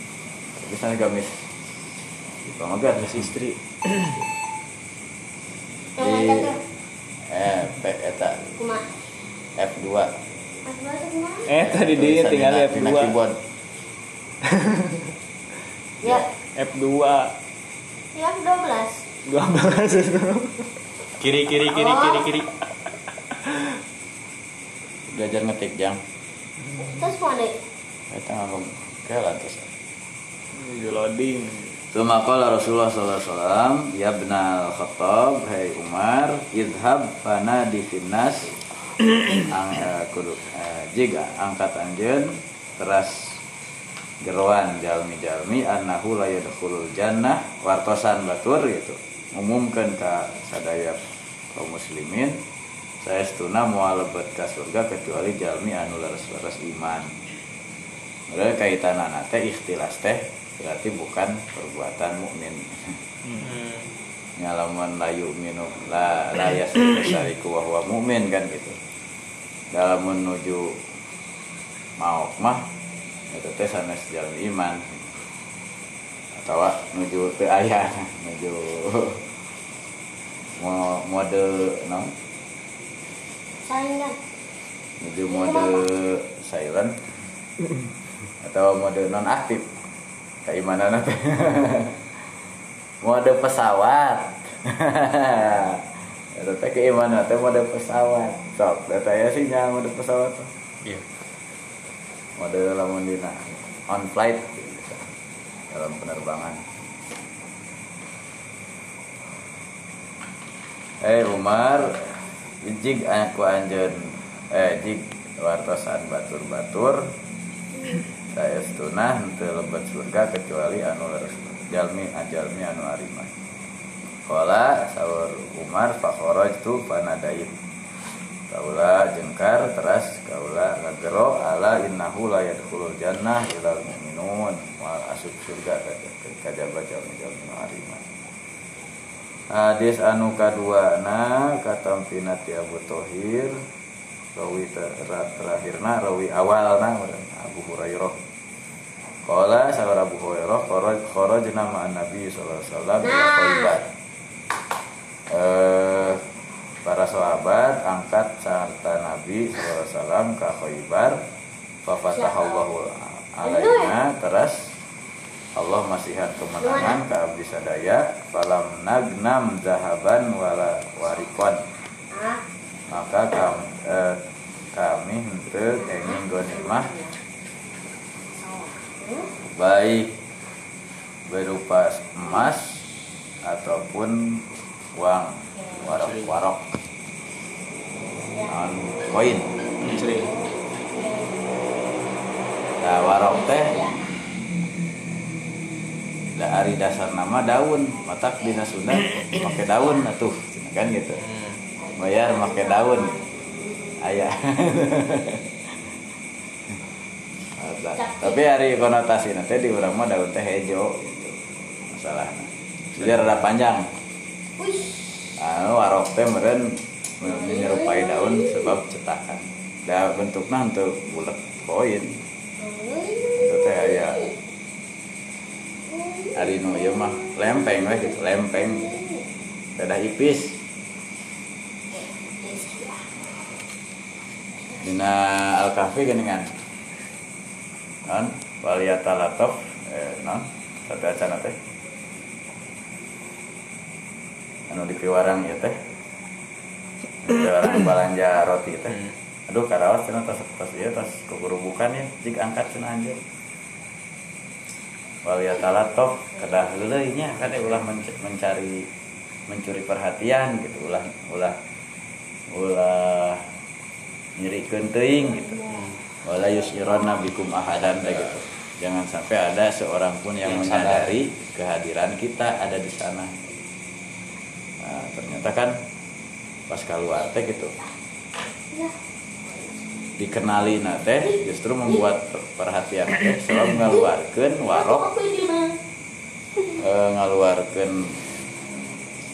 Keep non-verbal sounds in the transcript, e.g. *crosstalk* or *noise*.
Bisa gamis di pamagat gamis istri. Di eh P eta Kuma. F2 Aku baru kuma. eh tadi dia tinggal dina- F2 dina keyboard. *laughs* Ya, F2 ya 12. 12 Kiri kiri kiri kiri kiri. *laughs* belajar ngetik jang. Terus mana? kita ngomong. Kayak terus. Loading Tuma qala Rasulullah sallallahu alaihi wasallam, "Ya ibnal Khattab, hai Umar, idhab fana di finnas *clears throat* ang eh, kudu eh, jiga angkat anjeun teras geroan jalmi-jalmi annahu la yadkhulul jannah wartosan batur gitu. Umumkeun ka sadaya kaum muslimin saya setuna moal lebet ka surga kecuali jalmi anu laras-laras iman. Mereka kaitanana teh ikhtilas teh berarti bukan perbuatan mukmin. Hmm. Nyalaman layu minum la layas besariku wa huwa mukmin kan gitu. Dalam menuju mau mah itu teh sanes jalan iman atau nuju teu aya *laughs* nuju *laughs* mo mode no menuju mode silent *laughs* atau mode non aktif keimanan teh mode pesawat? *laughs* Itu teh keimanan teh mode pesawat. Sok data ya sih jangan mode pesawat. Iya. mode lamun dina on flight. Gitu, dalam penerbangan. Eh Umar jig aku anjeun. Eh jig wartosan batur-batur saya setuna henteu lebat surga kecuali anu jalmi ajalmi anu arima. Kala sahur Umar fakhraj tu panadain kaula jengkar teras kaula ngagero ala innahu la yadkhulul jannah ilal mu'minun. Wa asup surga kajaba jalmi jalmi anu arima. Hadis anu kadua na katampina ti Abu Tohir rawi ter- terakhirna rawi awalna Abu Hurairah. Qala sahur Abu Hurairah kharaj kharajna ma'an Nabi sallallahu alaihi wasallam Nah. Eh para sahabat angkat sarta Nabi sallallahu alaihi wasallam ke Khaibar fa fatahallahu alaina teras. Allah masihan kemenangan ke abdi sadaya. Falam nagnam zahaban wala warikon. Maka kami, eh, kami henteu kenging gonimah baik berupa emas ataupun uang warok-warok non koin. Sering. nah warok teh dari dasar nama daun. Matak dina Sunda pakai daun atuh kan gitu. Bayar pakai daun ayah. *laughs* Tapi hari konotasi nanti di orang mah daun teh hejo gitu. masalah. Jadi rada panjang. Anu warok teh meren menyerupai daun sebab cetakan. Da bentuknya untuk bulat koin itu teh aya. Hari nu ieu mah lempeng we gitu. Lempeng. Beda ipis dina al kahfi geuningan non waliyata latof eh non tata acana teh anu di piwarang ya teh. Di piwarang *coughs* balanja roti teh. Aduh karawas cenah tas tas ieu tas keburubukan ya jik angkat cenah anjeun waliyatalatov kedah heuleuy nya kan ulah menc- mencari mencuri perhatian gitu ulah ulah ulah nyerikeun teuing gitu. Wala yusirana bikum ahadan teh gitu. Jangan sampai ada seorang pun yang, Yang sadar. menyadari kehadiran kita ada di sana. Nah, ternyata kan pas keluar teh gitu dikenali teh justru membuat perhatian teh selalu ngaluarkeun warok. Ngaluarkeun